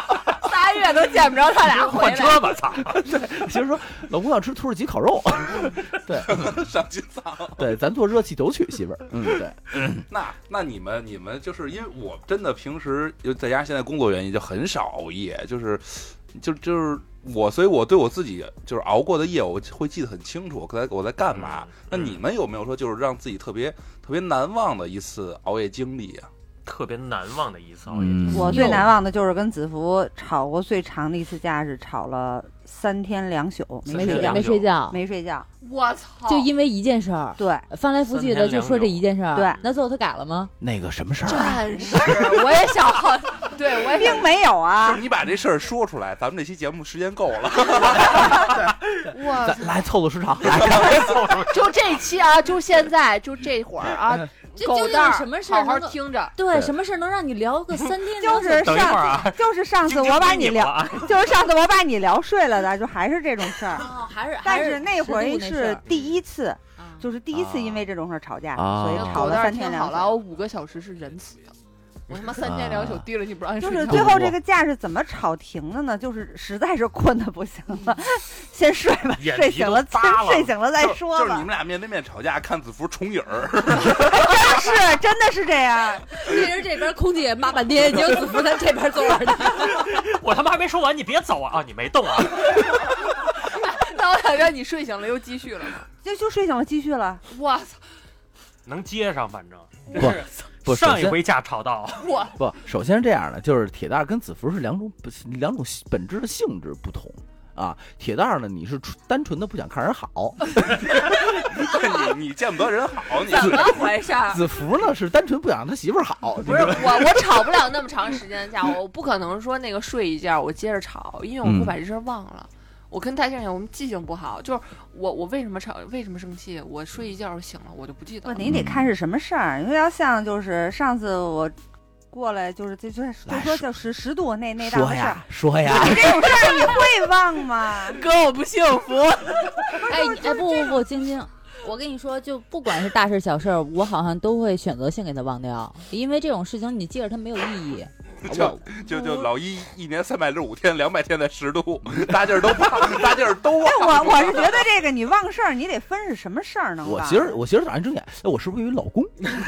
仨月都见不着他俩回 换来。车吧，操！其实说老公要吃土耳其烤肉， 上心脏。对，咱坐热气球去，媳妇儿。嗯，对，那那你们你们就是因为我真的平时又再加上现在工作原因，就很少熬夜，就是就就是我，所以我对我自己就是熬过的夜，我会记得很清楚，我在我在干嘛。嗯那你们有没有说就是让自己特别特别难忘的一次熬夜经历啊？特别难忘的一次熬夜。嗯，我最难忘的就是跟子福吵过最长的一次架是吵了三天两宿三没没天睡睡两，没睡觉觉，没睡觉，我操！就因为一件事儿，对，翻来覆去的就说这一件事儿。三天两宿对那最后他改了吗？那个什么事儿啊？但是我也想，对我也并 想，没有啊就是。你把这事儿说出来，咱们这期节目时间够了。我咱来凑凑时长，来， 就这期啊，就现在，就这会儿啊，哎这狗究竟蛋儿什么事儿好好能够听着，对，什么事儿能让你聊 个三天两就宿？是等一会上，儿啊，就是上次晶晶我把逼你们聊了，啊，就是上次我把你聊睡了的，就还是这种事儿。哦，还是但还是那会儿实录那事是儿第一次，啊就是第一次因为这种事儿吵架，啊所以啊吵狗了蛋儿三听天好两了，我宿。五个小时是仁慈的，我他妈三天两宿啊提了你不让你就睡是觉最后这个架是怎么吵停的呢？就是实在是困的不行了，先睡吧，眼睡皮醒都了，先扒了睡醒了 再就说就是你吧们。俩面对面吵架，看子服重影儿， 啊是，真的是这样。这人这边空姐骂半 天，结果子福在这边坐着呢。 我他妈还没说完，你别走啊！啊，你没动啊？那我想让你睡醒了又继续了吗？就就睡醒了，继续了。我操！能接上，反正不不，首上一先回架吵到，我不，首先是这样的，就是铁蛋儿跟子服是两种不两种本质的性质不同。啊，铁蛋儿呢？你是纯单纯的不想看人好，你你见不得人好，你怎么回事儿？啊子服呢是单纯不想让他媳妇儿好，不是 我，我吵不了那么长时间的架，我不可能说那个睡一觉我接着吵，因为我嗯会把这事儿忘了。我跟戴先生我们记性不好，就是我我为什么吵，为什么生气？我睡一觉醒了我就不记得不，了。你得看是什么事儿。因为要像就是上次我过来，就是就就就来说叫十十度那那档说子事儿呀，说呀，这种事儿你会忘吗？哥，我不幸福。哎你哎不不不，晶晶，我跟你说，就不管是大事小事儿，我好像都会选择性给他忘掉，因为这种事情你记着它没有意义。我 就就老一一年三百六十五天，两百天的十度，大劲儿都胖，大劲儿都但忘。哎我我是觉得这个你忘事儿，你得分是什么事儿能忘。我媳妇儿，我媳妇儿早上睁眼，哎，我是不是有一老公？